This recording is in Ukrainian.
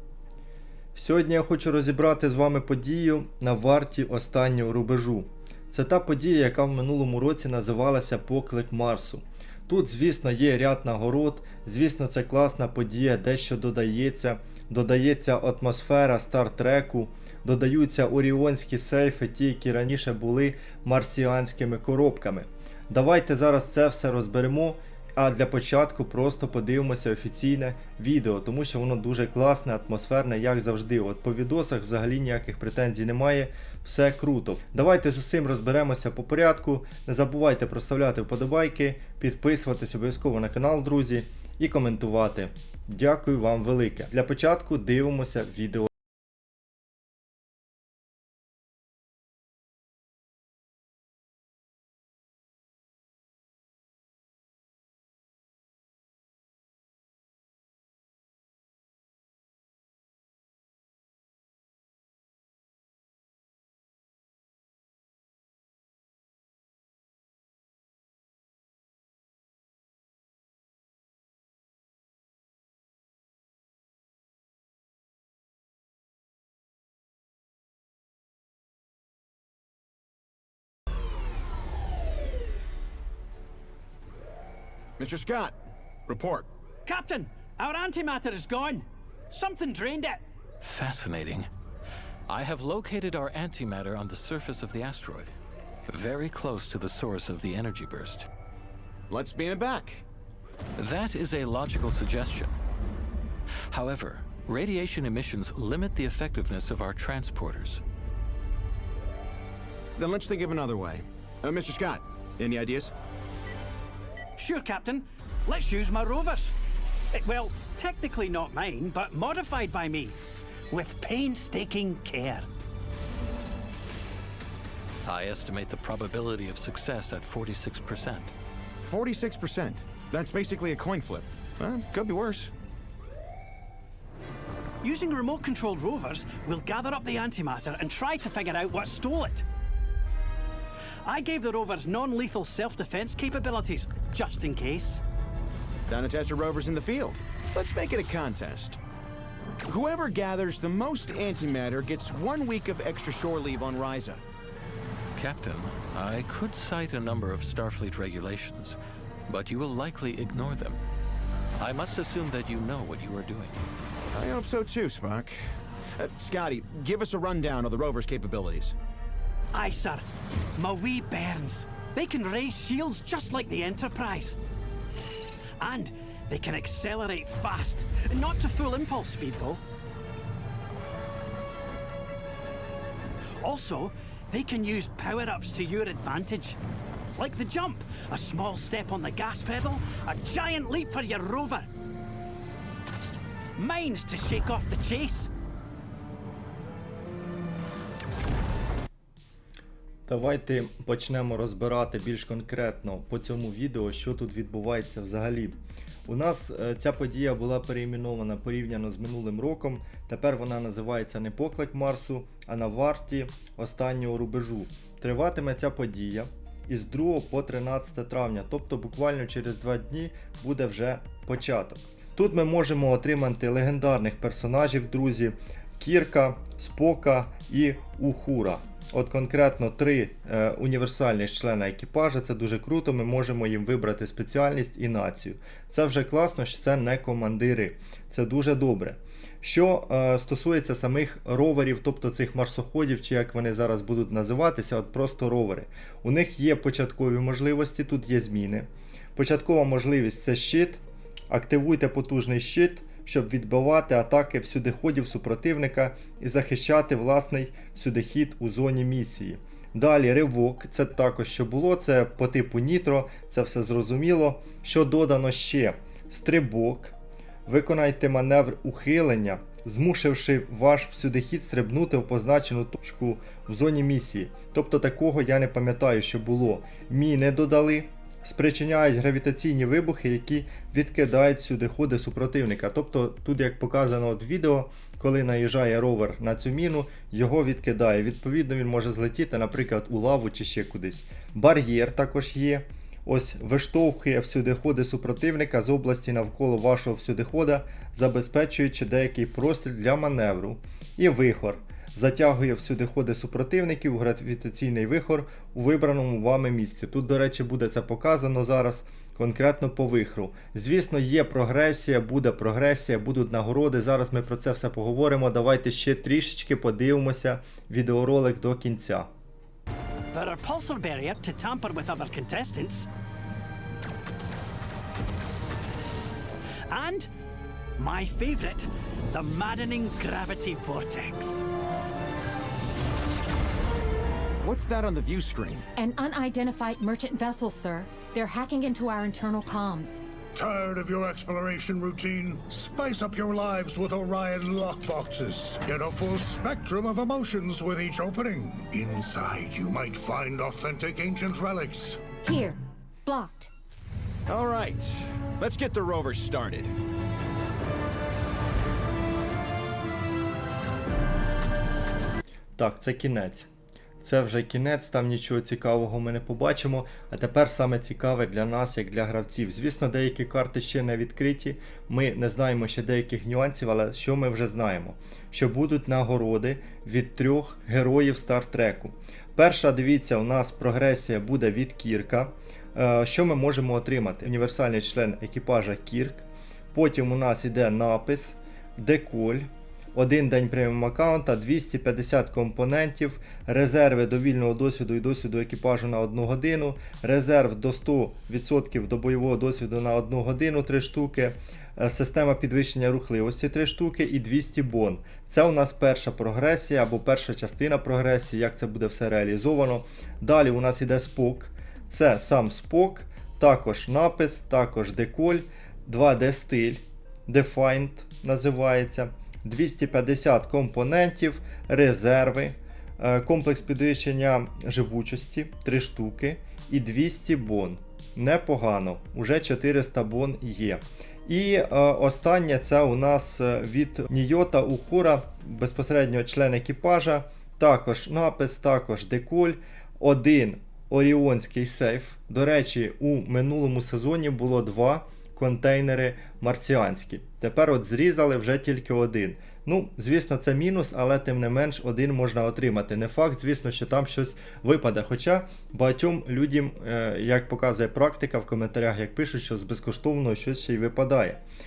Сьогодні я хочу розібрати з вами подію на варті останнього рубежу. Це та подія, яка в минулому році називалася Поклик Марсу. Тут, звісно, є ряд нагород, звісно, це класна подія, дещо додається. Додається атмосфера стартреку, додаються оріонські сейфи, ті, які раніше були марсіанськими коробками. Давайте зараз це все розберемо. А для початку просто подивимося офіційне відео, тому що воно дуже класне, атмосферне, як завжди. От по відосах взагалі ніяких претензій немає, все круто. Давайте з усім розберемося по порядку. Не забувайте проставляти вподобайки, підписуватись обов'язково на канал, друзі, і коментувати. Дякую вам велике. Для початку дивимося відео. Mr. Scott, report. Captain, our antimatter is gone. Something drained it. Fascinating. I have located our antimatter on the surface of the asteroid, very close to the source of the energy burst. Let's beam it back. That is a logical suggestion. However, radiation emissions limit the effectiveness of our transporters. Then let's think of another way. Uh, Mr. Scott, any ideas? Sure, Captain. Let's use my rovers. Eh, well, technically not mine, but modified by me. With painstaking care. I estimate the probability of success at 46%. 46%. That's basically a coin flip. Well, could be worse. Using remote controlled rovers, we'll gather up the antimatter and try to figure out what stole it. I gave the rovers non lethal self defense capabilities, just in case. Time to test our rovers in the field. Let's make it a contest. Whoever gathers the most antimatter gets one week of extra shore leave on Ryza. Captain, I could cite a number of Starfleet regulations, but you will likely ignore them. I must assume that you know what you are doing. I hope so too, Spock. Uh, Scotty, give us a rundown of the rover's capabilities. Aye, sir. My wee bairns. They can raise shields just like the Enterprise. And they can accelerate fast. Not to full impulse speed, though. Also, they can use power ups to your advantage. Like the jump, a small step on the gas pedal, a giant leap for your rover. Mines to shake off the chase. Давайте почнемо розбирати більш конкретно по цьому відео, що тут відбувається взагалі. У нас е, ця подія була переіменована порівняно з минулим роком. Тепер вона називається не Поклик Марсу, а на варті останнього рубежу. Триватиме ця подія із 2 по 13 травня, тобто буквально через 2 дні буде вже початок. Тут ми можемо отримати легендарних персонажів, друзі: Кірка, Спока і Ухура. От конкретно три е, універсальних члена екіпажа, це дуже круто. Ми можемо їм вибрати спеціальність і націю. Це вже класно, що це не командири. Це дуже добре. Що е, стосується самих роверів, тобто цих марсоходів, чи як вони зараз будуть називатися, от просто ровери. У них є початкові можливості, тут є зміни. Початкова можливість це щит. Активуйте потужний щит, щоб відбивати атаки всюдиходів супротивника і захищати власний всюдихід у зоні місії. Далі ривок, це також що було, це по типу Нітро, це все зрозуміло. Що додано ще? Стрибок. Виконайте маневр ухилення, змушивши ваш всюдихід стрибнути в позначену точку в зоні місії. Тобто такого я не пам'ятаю, що було. Міни додали, спричиняють гравітаційні вибухи, які відкидають сюди ходи супротивника. Тобто, тут, як показано от відео, коли наїжджає ровер на цю міну, його відкидає. Відповідно, він може злетіти, наприклад, у лаву чи ще кудись. Бар'єр також є. ось виштовхує всюдиходи супротивника з області навколо вашого всюдихода, забезпечуючи деякий простір для маневру. І вихор затягує всюдиходи супротивників у гравітаційний вихор у вибраному вами місці. Тут, до речі, буде це показано зараз конкретно по вихру. Звісно, є прогресія, буде прогресія, будуть нагороди. Зараз ми про це все поговоримо. Давайте ще трішечки подивимося відеоролик до кінця. The repulsor barrier to tamper with other contestants. And my favourite, the maddening gravity vortex. What's that on the view screen? An unidentified merchant vessel, sir. They're hacking into our internal comms. Tired of your exploration routine? Spice up your lives with Orion lockboxes. Get a full spectrum of emotions with each opening. Inside, you might find authentic ancient relics. Here, blocked. All right, let's get the rover started. Так, це кінець. Це вже кінець, там нічого цікавого ми не побачимо. А тепер саме цікаве для нас, як для гравців. Звісно, деякі карти ще не відкриті. Ми не знаємо ще деяких нюансів, але що ми вже знаємо? Що будуть нагороди від трьох героїв стартреку. Перша, дивіться, у нас прогресія буде від Кірка. Е, Що ми можемо отримати? Універсальний член екіпажа Кірк. Потім у нас іде напис, деколь. Один день преміум аккаунта, 250 компонентів, резерви до вільного досвіду і досвіду екіпажу на 1 годину, резерв до 100% до бойового досвіду на 1 годину 3 штуки, е, система підвищення рухливості 3 штуки і 200 бон. Це у нас перша прогресія або перша частина прогресії, як це буде все реалізовано. Далі у нас іде спок. Це сам спок, також напис, також деколь, 2D стиль, Defined називається. 250 компонентів, резерви, е, комплекс підвищення живучості 3 штуки і 200 бон. Непогано, уже 400 бон є. І е, останнє це у нас е, від Нійота Ухура, безпосередньо член екіпажа. Також напис, також деколь. Один оріонський сейф. До речі, у минулому сезоні було два контейнери марціанські. Тепер от зрізали вже тільки один. Ну, звісно, це мінус, але тим не менш один можна отримати. Не факт, звісно, що там щось випаде. Хоча багатьом людям, е, як показує практика, в коментарях як пишуть, що з безкоштовного щось ще й випадає.